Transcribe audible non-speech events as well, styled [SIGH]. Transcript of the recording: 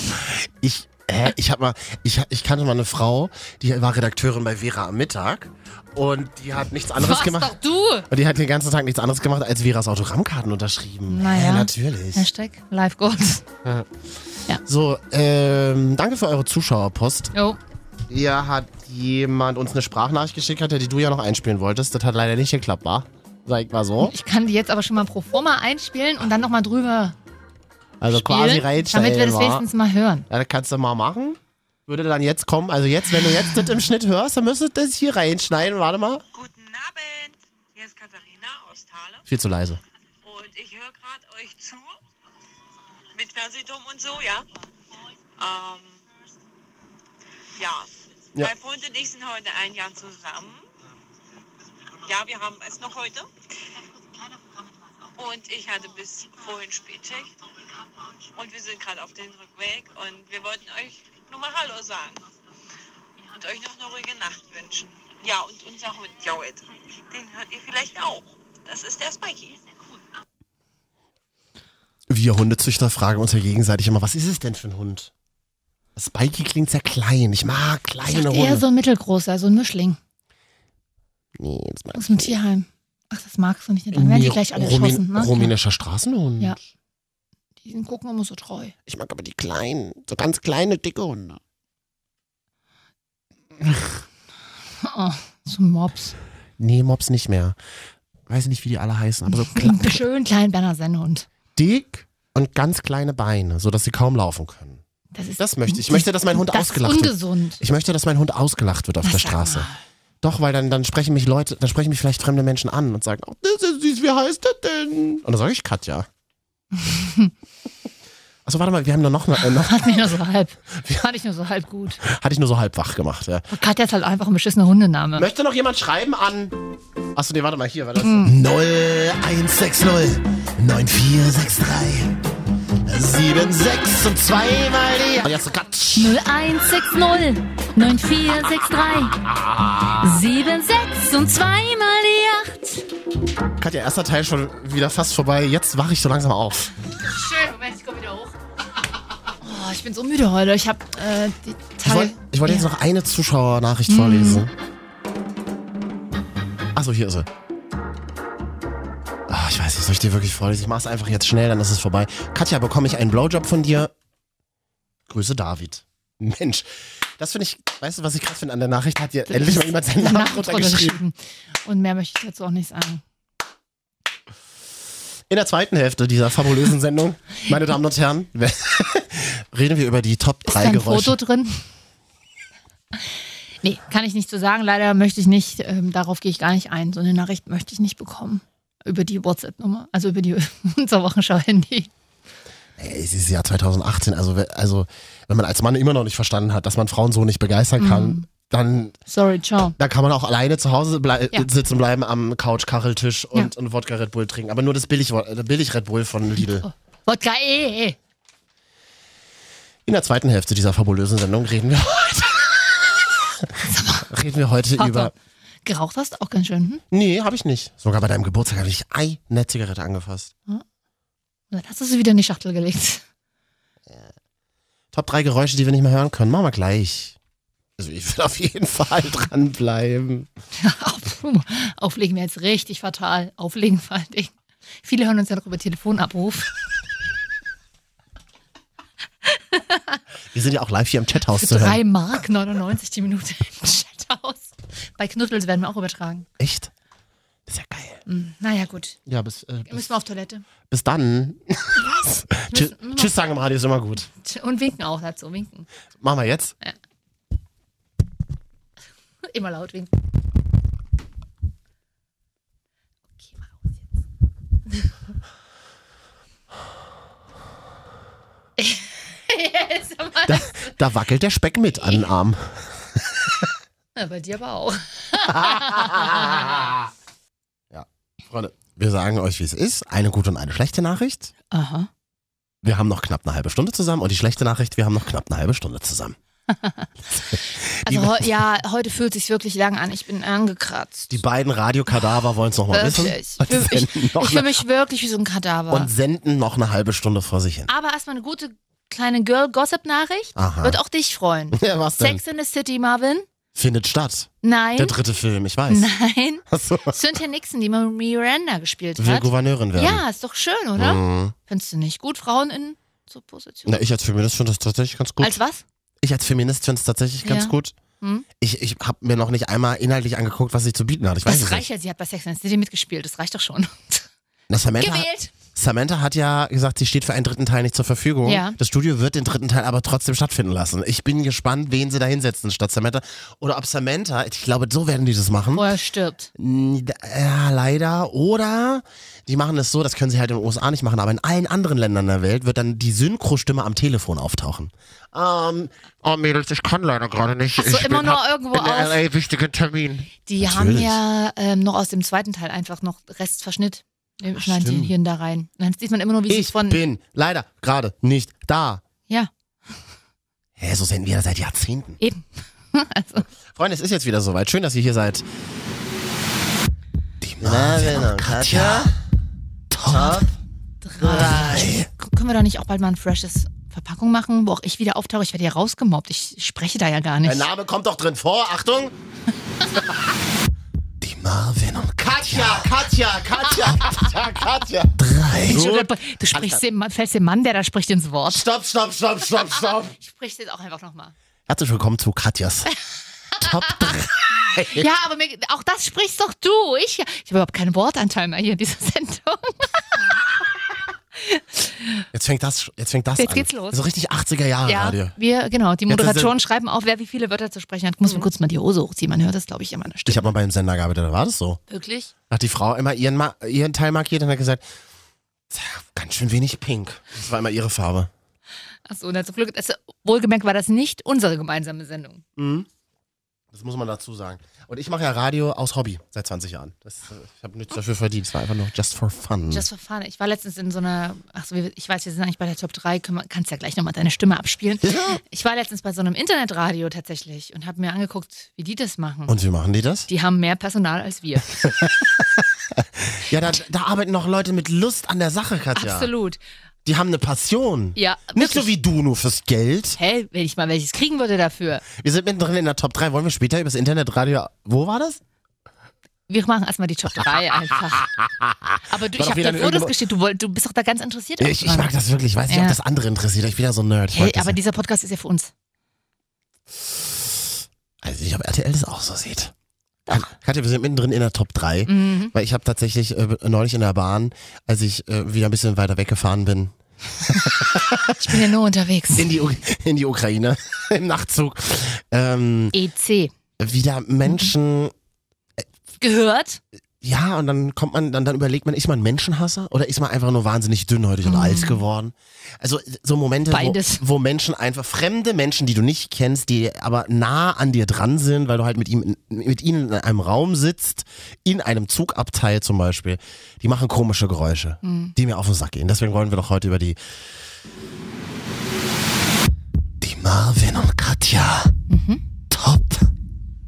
Ich, äh, ich hab mal, ich, ich kannte mal eine Frau, die war Redakteurin bei Vera am Mittag und die hat nichts anderes Was gemacht. doch du? Und die hat den ganzen Tag nichts anderes gemacht, als Veras Autogrammkarten unterschrieben. Naja. Ja, natürlich. Hashtag Live Gold. So, ähm, danke für eure Zuschauerpost. Jo. Hier hat jemand uns eine Sprachnachricht geschickt, hat, die du ja noch einspielen wolltest. Das hat leider nicht geklappt, war? Sag ich mal so. Ich kann die jetzt aber schon mal pro forma einspielen und dann nochmal drüber Also quasi spielen, damit wir reinstellen, das wa? wenigstens mal hören. Ja, das kannst du mal machen. Würde dann jetzt kommen. Also jetzt, wenn du jetzt das im Schnitt hörst, dann müsstest du das hier reinschneiden. Warte mal. Guten Abend, hier ist Katharina aus Thale Viel zu leise. und ich höre gerade euch zu mit Fernsehturm und so, ja. Ähm, ja. Ja. mein Freund und ich sind heute ein Jahr zusammen. Ja, wir haben es noch heute. Und ich hatte bis vorhin Spätschicht und wir sind gerade auf dem Rückweg und wir wollten euch nur mal Hallo sagen und euch noch eine ruhige Nacht wünschen. Ja, und unser Hund Jowett, den hört ihr vielleicht auch. Das ist der Spikey. Wir Hundezüchter fragen uns ja gegenseitig immer, was ist es denn für ein Hund? Spikey klingt sehr klein. Ich mag Ich kleine dachte eher Hunde. so ein mittelgroßer, so ein Mischling nee, das mag aus dem Tierheim. Ach, das magst du nicht. ne? Dann werden die gleich alle erschossen. Ne? Rumänischer Straßenhund. Ja. Die gucken immer so treu. [LAUGHS] Ich mag aber die kleinen, so ganz kleine, dicke Hunde. Oh, so ein Mops. Nee, Mops nicht mehr. Weiß nicht, wie die alle heißen, aber so kle- [LAUGHS] Einen schönen kleinen Berner Sennhund. dick und ganz kleine Beine, sodass sie kaum laufen können. Das, ist Das möchte ich. Ich möchte, dass mein Hund das ausgelacht ist wird. ungesund. Ich möchte, dass mein Hund ausgelacht wird auf Na, der sag Straße. mal. Doch, weil dann, dann sprechen mich Leute, dann sprechen mich vielleicht fremde Menschen an und sagen, oh, das ist süß, wie heißt das denn? Und dann sage [LAUGHS] ich Katja. Achso, warte mal, wir haben da noch, äh, noch, Fand ich nur so halb. Fand ich nur so halb gut. hatte ich nur so halb wach gemacht. Ja. Katja ist halt einfach ein beschissener Hundename. Möchte noch jemand schreiben an? Achso, nee, warte mal, hier war das. Hm. 0160 9463 76 und zweimal die. Und jetzt so Katsch. 0160 9463 76 und zweimal die 8. Katja, erster Teil schon wieder fast vorbei. Jetzt wache ich so langsam auf. Schön, Moment, ich komme wieder hoch. Oh, ich bin so müde heute. Ich habe äh, die Ich Teil. wollte ich wollte jetzt noch eine Zuschauernachricht vorlesen. Achso, hier ist sie. Ah, ich weiß nicht, soll ich dir wirklich vorlesen? Ich mach's einfach jetzt schnell, dann ist es vorbei. Katja, bekomme ich einen Blowjob von dir? Grüße David. Mensch, das finde ich, weißt du, was ich krass finde an der Nachricht? Hat dir endlich mal jemand seinen Namen runtergeschrieben. runtergeschrieben. Und mehr möchte ich dazu auch nicht sagen. In der zweiten Hälfte dieser fabulösen Sendung, meine Damen und Herren, [LAUGHS] reden wir über die Top Ist 3 da ein Geräusche. Foto drin? [LAUGHS] Nee, kann ich nicht so sagen. Leider möchte ich nicht, ähm, darauf gehe ich gar nicht ein. So eine Nachricht möchte ich nicht bekommen. Über die WhatsApp-Nummer, also über die [LAUGHS] unser Wochenschau-Handy. Ey, es ist Jahr 2018, also, we- also wenn man als Mann immer noch nicht verstanden hat, dass man Frauen so nicht begeistern kann, Mhm. dann Sorry, ciao. da kann man auch alleine zu Hause blei Ja. sitzen bleiben am Couch-Kacheltisch und, Ja. und Wodka Red Bull trinken. Aber nur das billig, äh, billig Red Bull von Lidl. Oh. Wodka, eh, eh. In der zweiten Hälfte dieser fabulösen Sendung reden wir [LAUGHS] heute. reden wir heute über. Vater. Geraucht hast auch ganz schön. Hm? Nee, habe ich nicht. Sogar bei deinem Geburtstag habe ich eine Zigarette angefasst. Und Dann hast du sie wieder in die Schachtel gelegt. Top drei Geräusche, die wir nicht mehr hören können. Machen wir gleich. Also ich will auf jeden [LAUGHS] Fall dranbleiben. Puh, [LAUGHS] Auflegen wäre jetzt richtig fatal. Auflegen vor allen Dingen. Viele hören uns ja noch über Telefonabruf. Wir sind ja auch live hier im Chathaus Für zu hören. 3 Mark 99 die Minute im [LAUGHS] Chathaus. Bei Knuddels werden wir auch übertragen. Echt? Das ist ja geil. Hm, naja, gut. Ja, bis, äh, Müssen bis, wir auf Toilette. bis dann. [LAUGHS] Tschüss, Müssen- Tschüss sagen im Radio ist immer gut. Und winken auch dazu. Winken. [LAUGHS] Machen wir jetzt. Immer laut winken. Okay, mal raus jetzt. [LAUGHS] Jetzt aber- Da, da wackelt der Speck mit an den [LAUGHS] Arm. Ja, bei dir aber auch. ja, Freunde, wir sagen euch, wie es ist. Eine gute und eine schlechte Nachricht. Aha. Wir haben noch knapp eine halbe Stunde zusammen. Und die schlechte Nachricht, wir haben noch knapp eine halbe Stunde zusammen. Also heu- ja, heute fühlt sich wirklich lang an. Ich bin angekratzt. Die beiden Radiokadaver wollen es nochmal wissen. Wirklich. Und Ich fühl- ich- senden noch Ich fühle eine- mich wirklich wie so ein Kadaver. Und senden noch eine halbe Stunde vor sich hin. aber erstmal eine gute kleine Girl-Gossip-Nachricht. Aha. Ah, [LAUGHS] Wird auch dich freuen. Ja, was denn? Sex in the City, Marvin? Findet statt. Der Nein. dritte Film, ich weiß. Nein. [LAUGHS] Achso. Cynthia Nixon, die mal Miranda gespielt Will hat. Gouverneurin werden. Ja, ist doch schön, oder? Mhm. Findest du nicht gut, Frauen in so Positionen? Na, ich als Feminist finde das tatsächlich ganz gut. Als was? ich als Feminist finde es tatsächlich ganz Ja. gut. Hm? Ich, ich habe mir noch nicht einmal inhaltlich angeguckt, was sie zu bieten hat. Ich weiß das es reicht nicht. ja, sie hat bei Sex and the City mitgespielt, das reicht doch schon. Na, Samantha, hat- [LAUGHS] Gewählt! Samantha hat ja gesagt, sie steht für einen dritten Teil nicht zur Verfügung. Ja. Das Studio wird den dritten Teil aber trotzdem stattfinden lassen. Ich bin gespannt, wen sie da hinsetzen statt Samantha. Oder ob Samantha, ich glaube, so werden die das machen. Vorher stirbt. Mm, da- Ja, leider. Oder die machen es so, das können sie halt in den USA nicht machen, aber in allen anderen Ländern der Welt wird dann die Synchro-Stimme am Telefon auftauchen. Ähm, oh Mädels, ich kann leider gerade nicht. Ach so, ich immer bin, nur hab irgendwo in aus. LA wichtigen Termin. Die Natürlich. haben ja ähm, noch aus dem zweiten Teil einfach noch Restverschnitt. Wir Schneiden die stimmt. Hirn da rein. Dann sieht man immer nur, wie sie Ich von. bin leider gerade nicht da. Ja, Hä, so senden wir das seit Jahrzehnten. eben. also Freunde, es ist jetzt wieder soweit. Schön, dass ihr hier seid. Die Marvin und genau. Katja. Top. Drei. K- Können wir da nicht auch bald mal ein freshes Verpackung machen, wo auch ich wieder auftauche? Ich werde ja rausgemobbt. Ich spreche da ja gar Der nicht. Name kommt doch drin vor. Achtung. Die Marvin und Katja. Katja, Katja, Katja, Katja. Drei. Ich Gut. unterbr- Du sprichst dem, fällst dem Mann, der da spricht, ins Wort. Stopp, stopp, stopp, stopp, stopp. Ich sprich's jetzt auch einfach nochmal. Herzlich willkommen zu Katjas Top 3. Ja, aber mir, auch das sprichst doch du. Ich, ich habe überhaupt keinen Wortanteil mehr hier in dieser [LAUGHS] Sendung. Jetzt fängt das, jetzt fängt das Jetzt an. geht's los. So richtig 80er Jahre Radio. wir, genau. Die Jetzt ist Moderatoren schreiben auf, wer wie viele Wörter zu sprechen hat. Ich muss mir kurz mal die Hose hochziehen. Man hört das, glaube ich, immer eine Ich Stimme. habe mal bei einem Sender gearbeitet, da war das so. Wirklich? Da Hat die Frau immer ihren, Ma ihren Teil markiert und hat gesagt, "Tja, ganz schön wenig pink. Das war immer ihre Farbe. Achso, na, zum Glück, also, wohlgemerkt war das nicht unsere gemeinsame Sendung. Das muss man dazu sagen. Und ich mache ja Radio aus Hobby seit 20 Jahren. Das, äh, ich habe nichts dafür verdient. Es war einfach nur just for fun. Just for fun. Ich war letztens in so einer, achso, ich weiß, wir sind eigentlich bei der Top 3, können, wir- kannst ja gleich nochmal deine Stimme abspielen. Ich war letztens bei so einem Internetradio tatsächlich und habe mir angeguckt, wie die das machen. und wie machen die das? die haben mehr Personal als [LAUGHS] wir. Ja, da, da arbeiten noch Leute mit Lust an der Sache, Katja. Absolut. Die haben eine Passion. Ja, Nicht wirklich. so wie du nur fürs Geld. Hey, wenn ich mal welches kriegen würde dafür. Wir sind mittendrin in der Top 3. Wollen wir später über das Internetradio. Wo war das? Wir machen erstmal die Top 3 einfach. Aber du, War ich doch habe wieder da eine Fotos irgendwo- geschickt. Du, wollt, du bist doch da ganz interessiert. auch Ich, ich dran. mag das wirklich. Ich weiß nicht, Ja. ob das andere interessiert. Ich bin ja so ein Nerd. Ich Hey, mag das aber dieser Podcast ist ja für uns. Also ich ob RTL das auch so sieht. Kat- Katja, wir sind mittendrin in der Top 3, Mhm. weil ich habe tatsächlich äh, neulich in der Bahn, als ich äh, wieder ein bisschen weiter weggefahren bin, Ich bin ja nur unterwegs. in die, U [LAUGHS] in die Ukraine, [LAUGHS] im Nachtzug, ähm, EC. wieder Menschen, Gehört? ja, und dann kommt man, dann, dann überlegt man, ist man Menschenhasser oder ist man einfach nur wahnsinnig dünnhäutig und alt geworden? Also so Momente, wo, Beides. wo Menschen einfach, fremde Menschen, die du nicht kennst, die aber nah an dir dran sind, weil du halt mit, ihm, mit ihnen in einem Raum sitzt, in einem Zugabteil zum Beispiel, die machen komische Geräusche, Mhm. die mir auf den Sack gehen. Deswegen wollen wir doch heute über die Die Marvin und Katja Mhm. Top